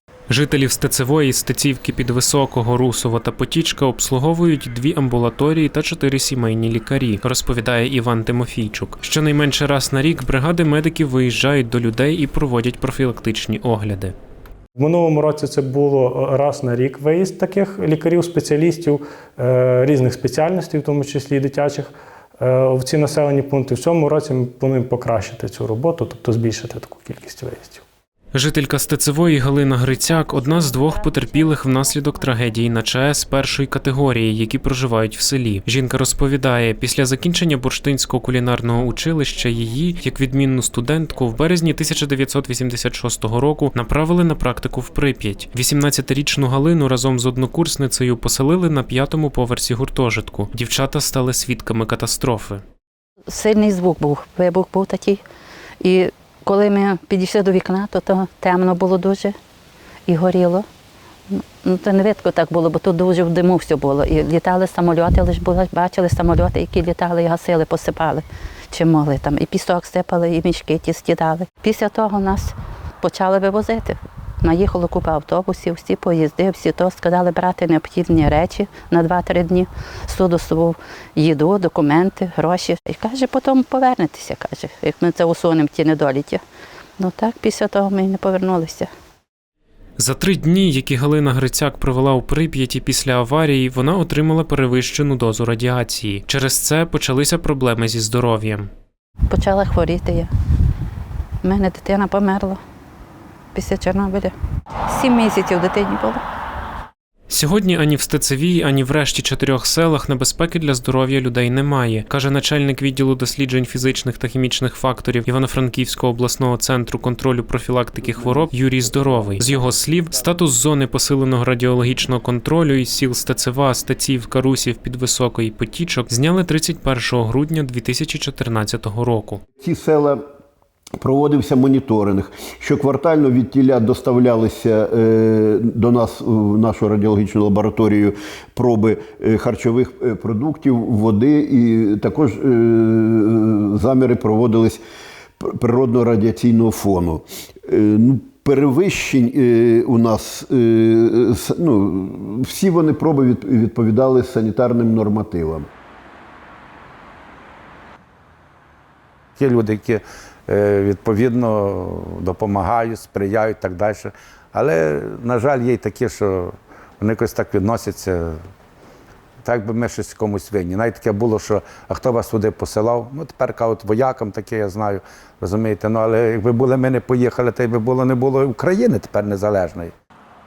Жителів Стецевої, Стецівки, Підвисокого, Русова та Потічка обслуговують дві амбулаторії та чотири сімейні лікарі, розповідає Іван Тимофійчук. Щонайменше раз на рік бригади медиків виїжджають до людей і проводять профілактичні огляди. В минулому році це було раз на рік виїзд таких лікарів-спеціалістів е, різних спеціальностей, в тому числі і дитячих, е, в ці населені пункти. В цьому році ми плануємо покращити цю роботу, тобто збільшити таку кількість виїздів. Жителька Стецевої Галина Грицяк одна з двох потерпілих внаслідок трагедії на ЧАЕС першої категорії, які проживають в селі. Жінка розповідає, після закінчення бурштинського кулінарного училища її, як відмінну студентку, в березні 1986 року направили на практику в Прип'ять. 18-річну Галину разом з однокурсницею поселили на п'ятому поверсі гуртожитку. Дівчата стали свідками катастрофи. сильний звук був, вибух був такий. І коли ми підійшли до вікна, то, то темно було дуже і горіло. Ну, це не видко так було, бо тут дуже в диму все було. І літали самольоти, лише були, бачили самольоти, які літали і гасили, посипали, чим могли там. І пісок сипали, і мішки ті стідали. Після того нас почали вивозити. Наїхало купа автобусів, всі поїзди, всі то сказали брати необхідні речі на 2-3 дні, судосову їду, документи, гроші. І каже, потім повернетеся, каже, як ми це усунемо ті недоліки. Ну так, після того ми не повернулися. За три дні, які Галина Грицяк провела у Прип'яті після аварії, вона отримала перевищену дозу радіації. Через це почалися проблеми зі здоров'ям. Почала хворіти я. У мене дитина померла після Чорнобиля. Сім місяців дитині було. Сьогодні ані в Стецевій, ані в решті чотирьох селах небезпеки для здоров'я людей немає, каже начальник відділу досліджень фізичних та хімічних факторів Івано-Франківського обласного центру контролю профілактики хвороб Юрій Здоровий. З його слів, статус зони посиленого радіологічного контролю із сіл Стецева, Стецівка, Русів, Підвисокої Потічок зняли 31 грудня 2014 року. Ті села, Проводився моніторинг. Щоквартально від тіля доставлялися е, до нас в нашу радіологічну лабораторію проби е, харчових е, продуктів, води, і також заміри проводились пр- природного радіаційного фону. Ну, перевищень у нас ну, всі вони проби від- відповідали санітарним нормативам. Є люди, які е, відповідно допомагають, сприяють і так далі. Але, на жаль, є й такі, що вони якось так відносяться, так би ми щось комусь винні. Навіть таке було, що а хто вас туди посилав? Ну, тепер кажуть, воякам таке, я знаю, розумієте. Ну, але якби були ми не поїхали, то й би було не було України тепер незалежної.